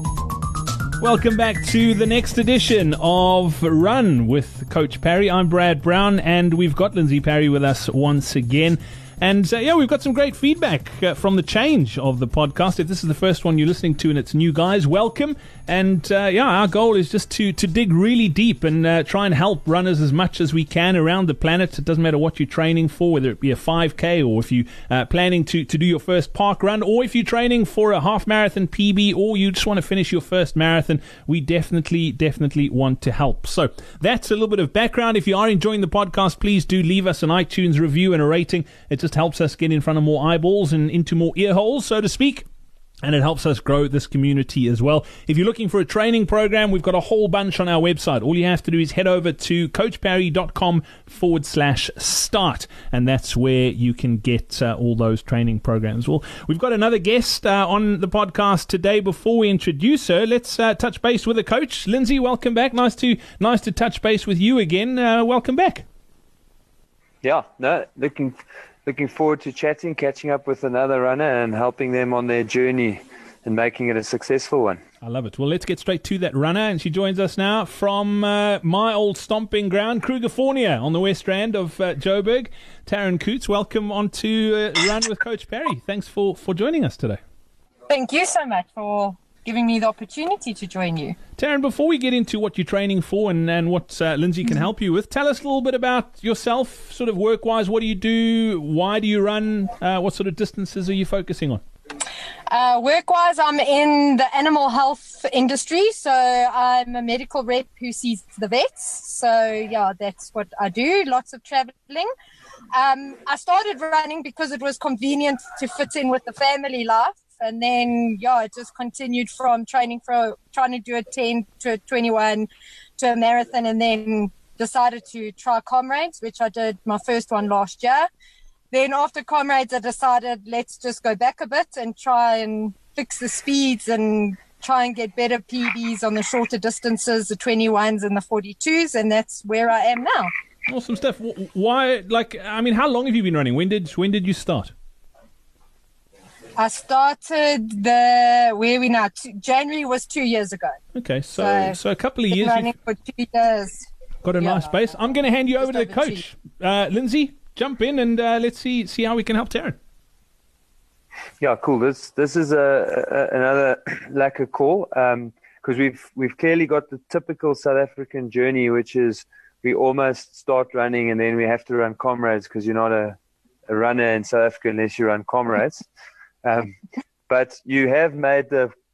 Welcome back to the next edition of Run with Coach Parry. I'm Brad Brown, and we've got Lindsay Parry with us once again. And uh, yeah, we've got some great feedback uh, from the change of the podcast. If this is the first one you're listening to and it's new guys, welcome. And uh, yeah, our goal is just to, to dig really deep and uh, try and help runners as much as we can around the planet. It doesn't matter what you're training for, whether it be a 5K or if you're uh, planning to, to do your first park run or if you're training for a half marathon PB or you just want to finish your first marathon. We definitely, definitely want to help. So that's a little bit of background. If you are enjoying the podcast, please do leave us an iTunes review and a rating. It's just helps us get in front of more eyeballs and into more ear holes, so to speak. And it helps us grow this community as well. If you're looking for a training program, we've got a whole bunch on our website. All you have to do is head over to coachparry.com forward slash start. And that's where you can get uh, all those training programs. Well, we've got another guest uh, on the podcast today. Before we introduce her, let's uh, touch base with a coach. Lindsay, welcome back. Nice to, nice to touch base with you again. Uh, welcome back. Yeah, no, looking looking forward to chatting, catching up with another runner, and helping them on their journey and making it a successful one. I love it. Well, let's get straight to that runner, and she joins us now from uh, my old stomping ground, Krugerfornia, on the west end of uh, Joburg. Taryn Coots, welcome on to uh, Run with Coach Parry. Thanks for, for joining us today. Thank you so much for giving me the opportunity to join you. Taryn, before we get into what you're training for and, and what uh, Lindsay can help you with, tell us a little bit about yourself, sort of work wise. What do you do? Why do you run? Uh, what sort of distances are you focusing on? Uh, work wise, I'm in the animal health industry. So I'm a medical rep who sees the vets. So, yeah, that's what I do. Lots of traveling. Um, I started running because it was convenient to fit in with the family life and then yeah, it just continued from training for trying to do a 10 to a 21 to a marathon, and then decided to try comrades, which I did my first one last year. Then after comrades, I decided let's just go back a bit and try and fix the speeds and try and get better PBs on the shorter distances, the 21s and the 42s, and that's where I am now. Awesome stuff. Why? Like, I mean, how long have you been running? When did when did you start? I started the where we now January was two years ago. Okay, so so, so a couple of years. Running for two years. Got a yeah, nice base. I'm going to hand you over to the coach, uh, Lindsay. Jump in and uh, let's see see how we can help Taryn. Yeah, cool. This this is a, a another lacquer call because um, we've we've clearly got the typical South African journey, which is we almost start running and then we have to run comrades because you're not a, a runner in South Africa unless you run comrades. Um, but you have made the,